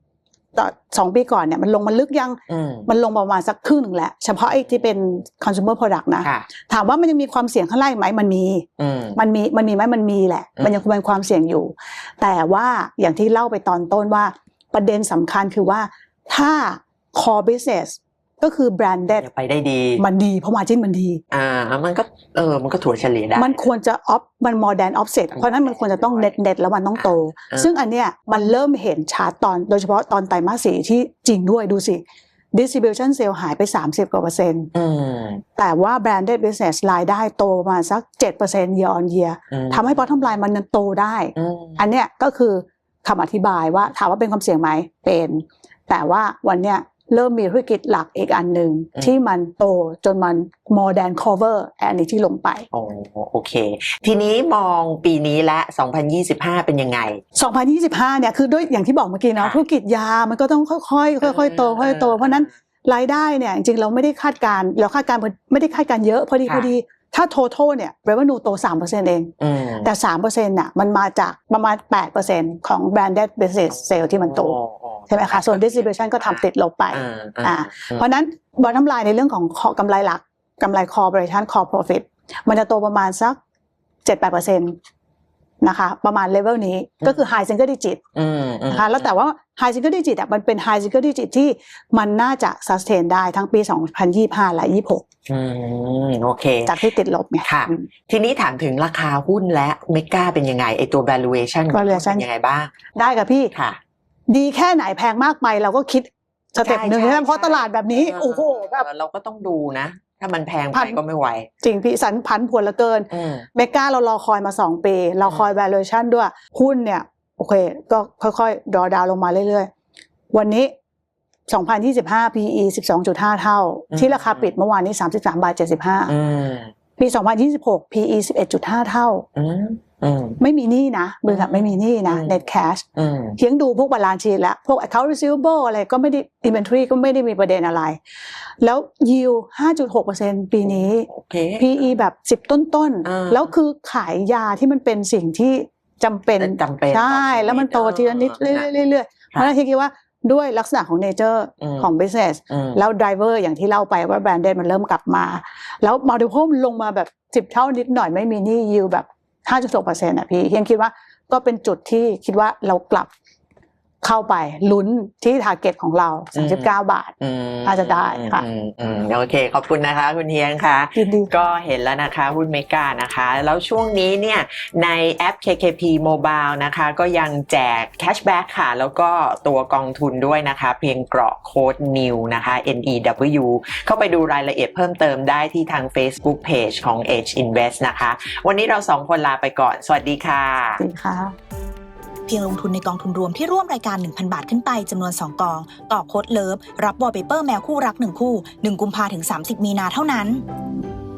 ต่อสองปีก่อนเนี่ยมันลงมาลึกยังอืมมันลงประมาณสักครึ่งหนึ่งแล้วเฉพาะไอ้ที่เป็น consumer product นะค่ะถามว่ามันยังมีความเสี่ยงข้างล่างอีกไหมมันมีอืมมันมี มันมีไหมมันมีแหละอืมมันยังคงเป็นความเสี่ยงอยู่ แต่ว่าอย่างที่เล่าไปตอนต้นว่าประเด็นสำคัญคือว่าถ้า core business ก็คือ branded จะไปได้ดี มันดีเพราะ margin มันดี อ่ามันก็เออมันก็ถั่วเฉลี่ยได้ มันควรจะ off มัน more than offset เพราะฉะนั้นมันควรจะต้อง net net แล้วมันต้องโตอ่าซึ่งอันเนี้ยมันเริ่มเห็นชาร์ตตอนโดยเฉพาะตอนไตรมาสสี่ที่จริงด้วยดูสิ distribution sale หายไป 30 กว่าเปอร์เซ็นต์อืมแต่ว่า branded business รายได้โตประมาณสัก 7% year on year อืมทำให้ bottom line มันยังโตได้อืมอันเนี้ยก็คือคำอธิบายว่าถามว่าเป็นความเสี่ยงไหมเป็น แต่ว่าวันเนี้ย เริ่มมีธุรกิจหลักอีกอันหนึ่งที่มันโตจนมัน more than cover อันนี้ที่ลงไปโอ้โอเค ทีนี้มองปีนี้และ 2025 เป็นยังไง 2025 เนี่ยคือด้วยอย่างที่บอกเมื่อกี้เนาะค่ะธุรกิจยามันก็ต้องค่อยๆค่อยๆโตค่อยๆโต เพราะฉะนั้นรายได้เนี่ยจริงๆเราไม่ได้คาดการณ์เราคาดการณ์ไม่ได้คาดการณ์เยอะพอดีพอดีถ้า total เนี่ย revenue โต3%เองอืมแต่3%น่ะมันมาจากประมาณ 8%ของ branded business sale ที่มันโตอ้อ้ ใช่ไหมคะส่วน distribution ก็ทำติดลบไปอ่าอ่าเพราะฉะนั้น bottom line ในเรื่องของกำไรหลักกำไร corporation core profit มันจะโตประมาณสัก 7-8%นะคะประมาณเลเวลนี้ก็คือ high single digit อืมอืมนะคะแล้วแต่ว่า high single digit อะมันเป็น high single digit ที่มันน่าจะ sustain ได้ทั้งปี 2025 และ 26อืมโอเค จากที่ติดลบไงค่ะอืมทีนี้ถามถึงราคาหุ้นและเมกาเป็นยังไงไอตัว valuation ของหุ้น valuation เป็นยังไงบ้าง ได้กับพี่ค่ะ ดีแค่ไหนแพงมากไปเราก็คิดสเต็ปหนึ่งใช่ใช่ไหมใช่เพราะตลาดแบบนี้เโอ้โหแบบเราก็ต้องดูนะ ถ้ามันแพงพัไปนก็ไม่ไหว จริงพี่สันพันผวนเหลือเกินอืมเมกาเรารอคอยมา 2 ปี เราคอย valuation ด้วย หุ้นเนี่ย โอเค ก็ค่อยๆดอดาวลงมาเรื่อยๆ วันนี้ 2025 PE 12.5 เท่าอืมที่ราคาปิดเมื่อวานนี้ 33บาทอืม75ปี2026 PE 11.5 เท่าอืมอืม ไม่มีหนี้นะบริษัทอืมไม่มีหนี้นะอืม net cash อืมเทียงดูพวกบาลานซ์ชีแล้ว พวก account receivable อะไรก็ไม่ได้ inventory ก็ไม่ได้มีประเด็นอะไร แล้ว yield 5.6%ปีนี้โอเค PE แบบ 10 ต้นอ่าๆแล้วคือขายยาที่มันเป็นสิ่งที่จำเป็นจำเป็นใช่ต่อชีวิตแล้วมันโตทีละนิดเออเรื่อยๆเรื่อยๆเพราะฉะนั้นที่คิดว่าด้วยลักษณะของ nature อืมของ business อืมแล้ว driver อย่างที่เล่าไปว่า branded มันเริ่มกลับมา แล้ว multiple ลงมาแบบ 10 เท่านิดหน่อยไม่มีหนี่ yield แบบ 5.6%อะพี่ยังคิดว่าก็เป็นจุดที่คิดว่าเรากลับ เข้าไปลุ้นที่ target ของเรา 39 บาทอืมอาจจะได้ค่ะอืมอืมโอเค ขอบคุณนะคะคุณเฮียงค่ะยินดีก็เห็นแล้วนะคะหุ้นเมกานะคะ แล้วช่วงนี้เนี่ยในแอป KKP Mobile นะคะ ก็ยังแจก cashback ค่ะ แล้วก็ตัวกองทุนด้วยนะคะ เพียงกรอกโค้ด NEW นะคะ NEW เข้าไปดูรายละเอียดเพิ่มเติมได้ที่ทาง Facebook Page ของ Edge Invest นะคะ วันนี้เราสองคนลาไปก่อน สวัสดีค่ะสวัสดีค่ะ เพียงลงทุนในกองทุนรวมที่ร่วมรายการ 1,000 บาทขึ้นไปจำนวน 2 กอง ต่อโค้ดเลิฟ รับวอลเปเปอร์แมวคู่รัก 1 คู่ 1 กุมภาถึง 30 มีนาเท่านั้น